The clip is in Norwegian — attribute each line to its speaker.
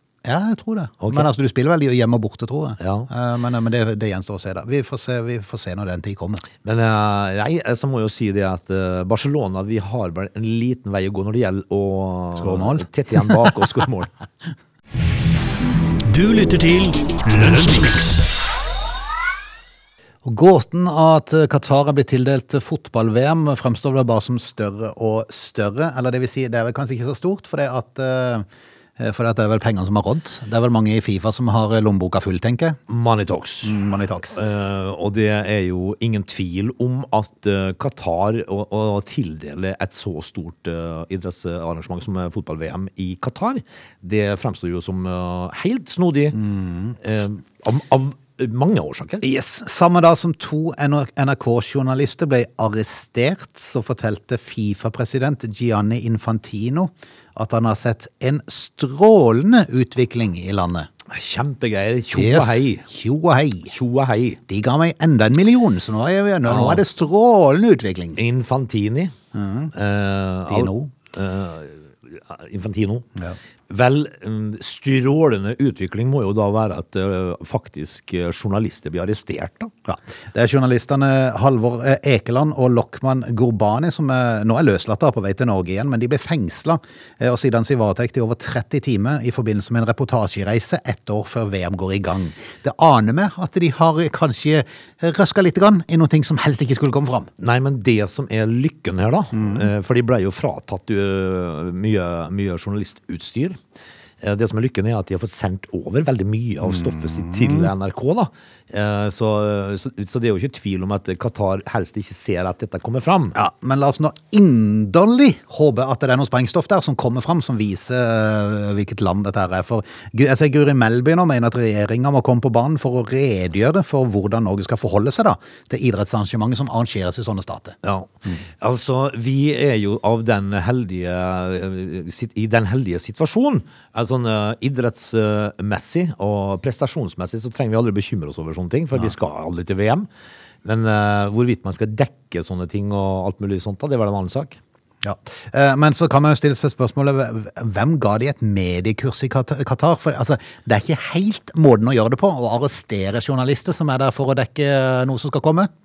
Speaker 1: Ja, jeg tror det.
Speaker 2: Ok.
Speaker 1: Men altså, du spiller vel hjemme og borte, tror jeg.
Speaker 2: Ja.
Speaker 1: Eh, Men, men det, det gjenstår å se, da. Vi får se, vi får se når den tid kommer.
Speaker 2: Men eh, nei, jeg så må jo si det at eh, Barcelona vi har vel en liten vei å gå når det gjelder å
Speaker 1: Skåre mål.
Speaker 2: Tett igjen bak og skåre mål.
Speaker 3: Du lytter til Lunsjmix.
Speaker 1: Og Gåten at Qatar er blitt tildelt fotball-VM fremstår vel bare som større og større. Eller det vil si, det er vel kanskje ikke så stort, for det at eh, Eh, For at det er vel pengene som har rådd. Det er vel mange i Fifa som har eh, lommeboka full, tenker jeg.
Speaker 2: Money talks.
Speaker 1: Mm, Money talks.
Speaker 2: Eh, og det er jo ingen tvil om at eh, Qatar å, å tildele et så stort eh, idrettsarrangement som eh, fotball-VM i Qatar, det fremstår jo som eh, helt snodig. eh, av, av mange årsaker.
Speaker 1: Yes. Samme dag som to NRK-journalister ble arrestert, så fortalte Fifa-president Gianni Infantino at han har sett en strålende utvikling i landet.
Speaker 2: Kjempegreier. Tjo og hei.
Speaker 1: Tjo og hei.
Speaker 2: Tjo og hei.
Speaker 1: De ga meg enda en million, så nå er, vi, nå
Speaker 2: Ja.
Speaker 1: er det strålende utvikling.
Speaker 2: Infantini. eh, al-
Speaker 1: Dino.
Speaker 2: eh, Infantino.
Speaker 1: Ja.
Speaker 2: Vel, mm, strålende utvikling må jo da være at eh, faktisk eh, journalister blir arrestert, da.
Speaker 1: Ja. Det er journalistene Halvor eh, Ekeland og Lokman Gurbani som eh, nå er løslatt og er på vei til Norge igjen, men de ble fengsla eh, og siden sin varetekt i over 30 timer i forbindelse med en reportasjereise ett år før VM går i gang. Det aner meg at de har eh, kanskje røska litt grann i noe som helst ikke skulle komme fram.
Speaker 2: Nei, men det som er lykken her, da eh, For de ble jo fratatt eh, mye, mye journalistutstyr. Eh, Det som er lykken, er at de har fått sendt over veldig mye av stoffet sitt til NRK. da. Eh, Så, så, så det er jo ikke tvil om at Qatar helst ikke ser at dette kommer fram.
Speaker 1: Ja, Men la oss nå inderlig håpe at det er noe sprengstoff der som kommer fram, som viser eh, hvilket land dette her er. For Gu- jeg ser Guri Melby nå mener at regjeringa må komme på banen for å redegjøre for hvordan Norge skal forholde seg da til idrettsarrangementer som arrangeres i sånne stater.
Speaker 2: Ja. Altså, vi er jo av den heldige eh, sit- I den heldige situasjonen. Eh, Sånn eh, idrettsmessig og prestasjonsmessig så trenger vi aldri bekymre oss over sånne ting, for vi skal aldri til VM. Men eh, hvorvidt man skal dekke sånne ting og alt mulig sånt, da, det var en annen sak.
Speaker 1: Ja. Eh, Men så kan man jo stille seg spørsmålet hve- hvem ga de et mediekurs i Kat- Qatar? For altså, det er ikke helt måten å gjøre det på, å arrestere journalister som er der for å dekke eh, noe som skal komme.